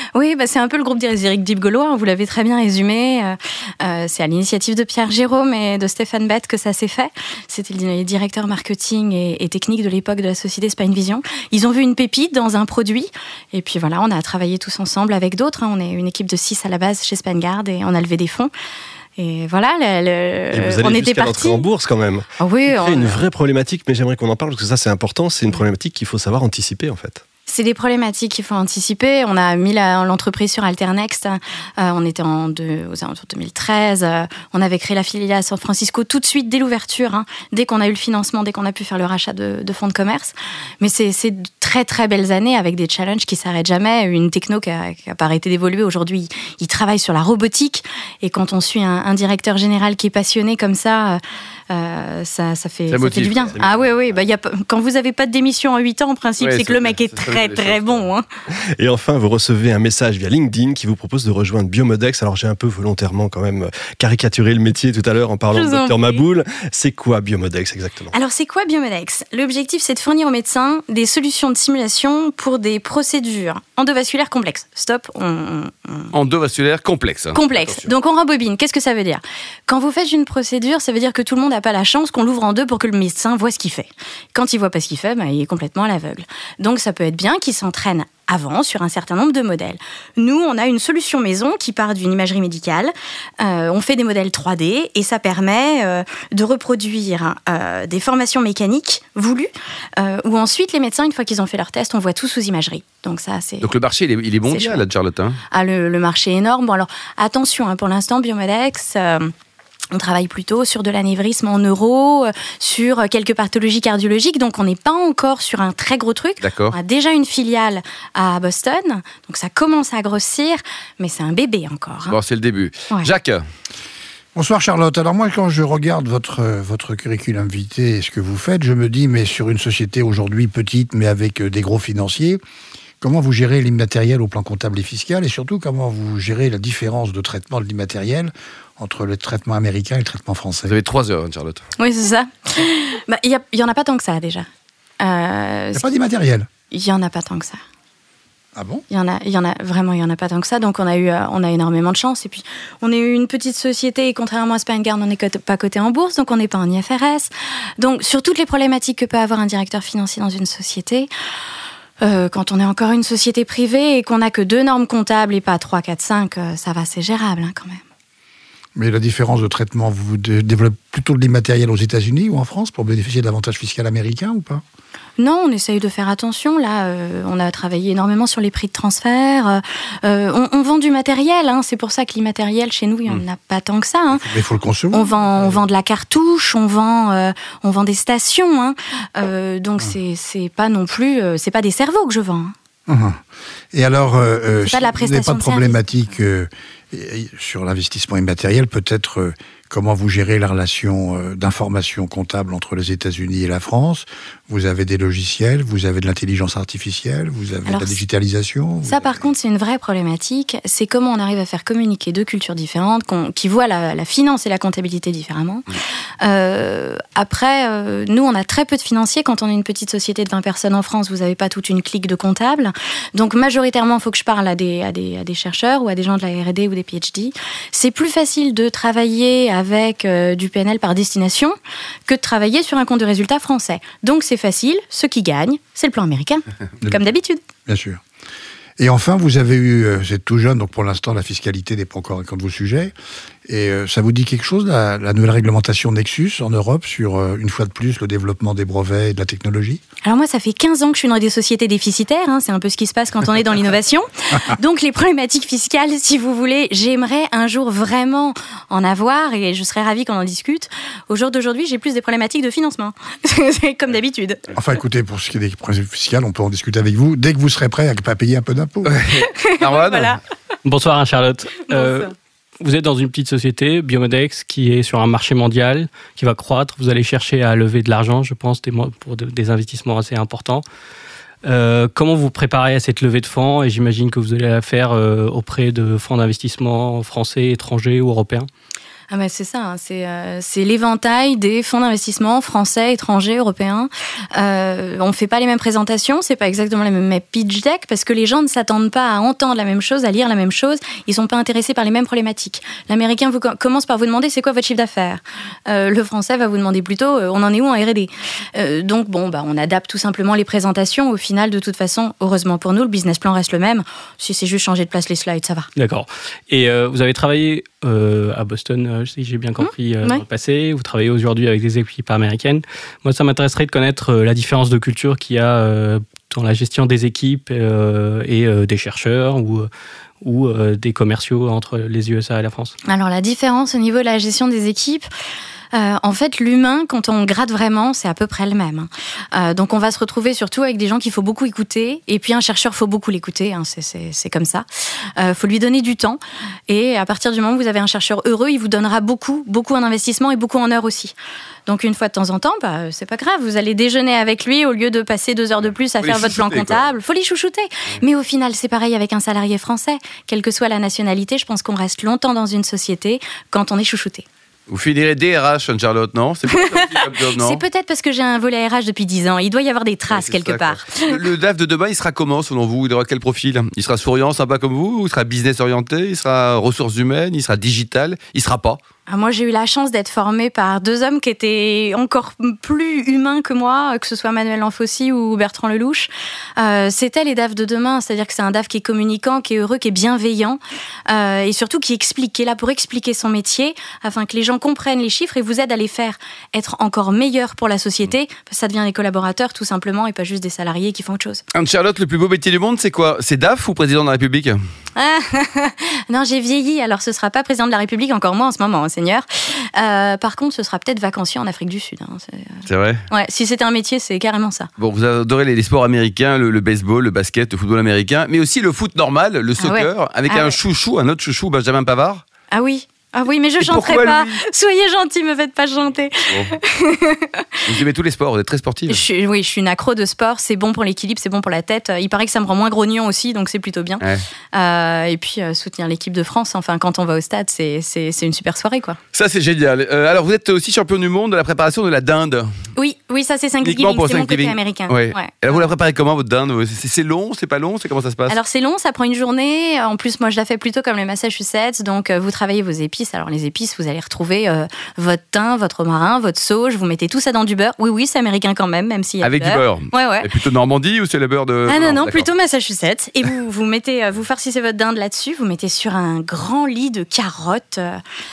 Oui, bah, c'est un peu le groupe Dib Gaulois, vous l'avez très bien résumé. Euh, euh, c'est à l'initiative de Pierre Jérôme et de Stéphane Bett que ça s'est fait. C'était le directeur marketing et, et technique de l'époque de la société Spine Vision. Ils ont vu une pépite dans un produit. Et puis voilà, on a travaillé tous ensemble avec d'autres. hein. On est une équipe de six à la base chez Spangard et on a levé des fonds. Et voilà, le- le- Et vous allez on était parti. en bourse quand même. Ah oui, C'est on- une vraie problématique, mais j'aimerais qu'on en parle parce que ça, c'est important. C'est une problématique qu'il faut savoir anticiper, en fait. C'est des problématiques qu'il faut anticiper. On a mis l'entreprise sur Alternext. Euh, on était en aux alentours de 2013. Euh, on avait créé la filiale à San Francisco tout de suite dès l'ouverture, hein, dès qu'on a eu le financement, dès qu'on a pu faire le rachat de, de fonds de commerce. Mais c'est très très belles années avec des challenges qui s'arrêtent jamais. Une techno qui a, qui pas arrêté d'évoluer. Aujourd'hui, il travaille sur la robotique. Et quand on suit un, un directeur général qui est passionné comme ça, euh, ça, ça, fait, Ça ça, motive, fait du bien. quoi. Ça Ah oui, oui. Bah, y a, quand vous n'avez pas de démission en 8 ans, en principe, Ouais, c'est ça que le mec est très très choses, bon. Hein. Et enfin, vous recevez un message via LinkedIn qui vous propose de rejoindre Biomodex. Alors, j'ai un peu volontairement quand même caricaturé le métier tout à l'heure en parlant Je de Dr. Maboul. C'est quoi Biomodex exactement? Alors, c'est quoi Biomedex L'objectif, c'est de fournir aux médecins des solutions de simulation pour des procédures endovasculaires complexes. Stop, on, on- Endovasculaire complexe. Complexe. Attention. Donc on rembobine. Qu'est-ce que ça veut dire? Quand vous faites une procédure, ça veut dire que tout le monde n'a pas la chance qu'on l'ouvre en deux pour que le médecin voit ce qu'il fait. Quand il voit pas ce qu'il fait, ben, il est complètement à l'aveugle. Donc ça peut être bien qu'il s'entraîne avant sur un certain nombre de modèles. Nous, on a une solution maison qui part d'une imagerie médicale. Euh, on fait des modèles 3D et ça permet euh, de reproduire euh, des formations mécaniques voulues, où ensuite les médecins, une fois qu'ils ont fait leur test, on voit tout sous imagerie. Donc ça, c'est Donc le marché, il est, il est chouette. là, Charlotte. hein. ah, le, le marché est énorme. Bon, alors, attention, hein, pour l'instant, Biomodex, euh, on travaille plutôt sur de l'anévrisme en neuro, euh, sur quelques pathologies cardiologiques, donc on n'est pas encore sur un très gros truc. D'accord. On a déjà une filiale à Boston, donc ça commence à grossir, mais c'est un bébé encore. hein. Bon, c'est le début. Ouais. Jacques, Bonsoir Charlotte. Alors moi, quand je regarde votre, votre curriculum vitae et ce que vous faites, je me dis, mais sur une société aujourd'hui petite, mais avec euh, des gros financiers, comment vous gérez l'immatériel au plan comptable et fiscal et surtout comment vous gérez la différence de traitement de l'immatériel entre le traitement américain et le traitement français vous avez trois heures, hein, Charlotte. Oui, c'est ça. Bah, Il n'y en a pas tant que ça déjà. Euh, Il n'y a pas d'immatériel. Il n'y en a pas tant que ça. Ah bon? Il y en a, il y en a vraiment, il y en a pas tant que ça. Donc on a eu, euh, on a énormément de chance. Et puis on est une petite société et contrairement à Spangard, on n'est pas coté en bourse, donc on n'est pas en IFRS. Donc sur toutes les problématiques que peut avoir un directeur financier dans une société. euh, quand on est encore une société privée et qu'on n'a que deux normes comptables et pas 3, 4, 5, euh, ça va, c'est gérable hein, quand même. Mais la différence de traitement, vous développez plutôt de l'immatériel aux États-Unis ou en France pour bénéficier de l'avantage fiscal américain ou pas? Non, on essaye de faire attention. Là, euh, on a travaillé énormément sur les prix de transfert. Euh, on, vend du matériel. Hein. C'est pour ça que l'immatériel, chez nous, il n'y en hmm. a pas tant que ça. Hein. Mais il faut le concevoir. On vend, on vend de la cartouche, on vend, euh, on vend des stations. Hein. donc, hmm. c'est pas non plus... c'est pas des cerveaux que je vends. Hum. Et alors, euh, pas, la pas de problématique sur l'investissement immatériel, peut-être comment vous gérez la relation euh, d'information comptable entre les États-Unis et la France? Vous avez des logiciels, vous avez de l'intelligence artificielle, vous avez de la digitalisation. Ça, par contre, c'est une vraie problématique. C'est comment on arrive à faire communiquer deux cultures différentes, qui voient la, finance et la comptabilité différemment. Euh, après, euh, nous, on a très peu de financiers. Quand on est une petite société de 20 personnes en France, vous n'avez pas toute une clique de comptables. Donc, majoritairement, il faut que je parle à des, à des, à des chercheurs ou à des gens de la R&D ou des PhD. C'est plus facile de travailler avec euh, du PNL par destination que de travailler sur un compte de résultat français. Donc c'est facile, ce qui gagne, c'est le plan américain, comme d'habitude. Bien sûr. Et enfin, vous avez eu, euh, vous êtes tout jeune, donc pour l'instant la fiscalité n'est pas encore un de vos sujets, et euh, ça vous dit quelque chose, la, nouvelle réglementation Nexus en Europe sur, euh, une fois de plus, le développement des brevets et de la technologie? Alors moi, ça fait 15 ans que je suis dans des sociétés déficitaires. Hein, c'est un peu ce qui se passe quand on est dans l'innovation. Donc les problématiques fiscales, si vous voulez, j'aimerais un jour vraiment en avoir et je serais ravie qu'on en discute. Au jour d'aujourd'hui, j'ai plus des problématiques de financement, comme d'habitude. Enfin écoutez, pour ce qui est des problématiques fiscales, on peut en discuter avec vous dès que vous serez prêt à pas payer un peu d'impôts. voilà. Bonsoir Charlotte. Euh, vous êtes dans une petite société, Biomodex, qui est sur un marché mondial, qui va croître. Vous allez chercher à lever de l'argent, je pense, pour des investissements assez importants. Euh, comment vous préparez à cette levée de fonds? Et j'imagine que vous allez la faire euh, auprès de fonds d'investissement français, étrangers ou européens ah bah c'est ça, hein. euh, c'est l'éventail des fonds d'investissement français, étrangers, européens. Euh, on fait pas les mêmes présentations, c'est pas exactement les mêmes pitch deck parce que les gens ne s'attendent pas à entendre la même chose, à lire la même chose. Ils sont pas intéressés par les mêmes problématiques. L'américain vous commence par vous demander c'est quoi votre chiffre d'affaires? Euh, le français va vous demander plutôt on en est où en R&D? Donc bon bah on adapte tout simplement les présentations. Au final de toute façon, heureusement pour nous, le business plan reste le même. Si c'est juste changer de place les slides, ça va. D'accord. Et vous avez travaillé à Boston euh, si j'ai bien compris, euh, dans le passé. Vous travaillez aujourd'hui avec des équipes américaines. Moi, ça m'intéresserait de connaître euh, la différence de culture qu'il y a dans la gestion des équipes et des chercheurs ou ou des commerciaux entre les USA et la France Alors la différence au niveau de la gestion des équipes, euh, en fait, l'humain, quand on gratte vraiment, c'est à peu près le même. Euh, donc, on va se retrouver surtout avec des gens qu'il faut beaucoup écouter. Et puis, un chercheur, faut beaucoup l'écouter. Hein, c'est comme ça. Euh, faut lui donner du temps. Et à partir du moment où vous avez un chercheur heureux, il vous donnera beaucoup, beaucoup en investissement et beaucoup en heures aussi. Donc, une fois de temps en temps, bah, c'est pas grave. Vous allez déjeuner avec lui au lieu de passer deux heures de plus à faire votre plan comptable. Faut les chouchouter. Mais au final, c'est pareil avec un salarié français. Quelle que soit la nationalité, je pense qu'on reste longtemps dans une société quand on est chouchouté. Vous finirez DRH, Anne-Charlotte, non C'est peut-être parce que j'ai un volet RH depuis 10 ans. Il doit y avoir des traces quelque part. Le, DAF de demain, il sera comment selon vous Il aura quel profil Il sera souriant, sympa comme vous Il sera business orienté Il sera ressources humaines Il sera digital Il sera pas moi, j'ai eu la chance d'être formée par deux hommes qui étaient encore plus humains que moi, que ce soit Manuel Lanfossi ou Bertrand Lelouch. Euh, C'était les DAF de demain, c'est-à-dire que c'est un DAF qui est communicant, qui est heureux, qui est bienveillant euh, et surtout qui explique, qui est là pour expliquer son métier afin que les gens comprennent les chiffres et vous aident à les faire être encore meilleurs pour la société. Ça devient des collaborateurs tout simplement et pas juste des salariés qui font autre chose. Anne-Charlotte, le plus beau métier du monde, c'est quoi? C'est DAF ou président de la République? Non, j'ai vieilli, alors ce sera pas président de la République, encore moins en ce moment. Seigneur. Euh, par contre, ce sera peut-être vacancier en Afrique du Sud. Hein, c'est vrai? Ouais, si c'était un métier, c'est carrément ça. Bon, vous adorez les, sports américains, le, baseball, le basket, le football américain, mais aussi le foot normal, le ah soccer, avec ah un chouchou, un autre chouchou, Benjamin Pavard? Ah oui, ah oui, mais je chanterai pas. Soyez gentil, me faites pas chanter. vous aimez tous les sports, vous êtes très sportive. oui, je suis une accro de sport. C'est bon pour l'équilibre, c'est bon pour la tête. Il paraît que ça me rend moins grognon aussi, donc c'est plutôt bien. Euh, et puis euh, soutenir l'équipe de France, enfin quand on va au stade, c'est une super soirée, quoi. Ça c'est génial. Euh, alors vous êtes aussi champion du monde de la préparation de la dinde. Oui, oui, ça c'est Thanksgiving, c'est mon côté américain. Ouais. Alors vous la préparez comment votre dinde? C'est long, c'est pas long, c'est comment ça se passe? Alors c'est long, ça prend une journée. En plus, moi je la fais plutôt comme le Massachusetts, donc vous travaillez vos épices épices. Alors les épices, vous allez retrouver euh, votre thym, votre marin, votre sauge. Vous mettez tout ça dans du beurre. Oui, oui, c'est américain quand même, même s'il y a Avec du beurre. Ouais, ouais. Et plutôt Normandie ou c'est le beurre de Ah non, non, plutôt Massachusetts. Et vous, vous mettez, euh, vous farcissez votre dinde là-dessus, vous mettez sur un grand lit de carottes,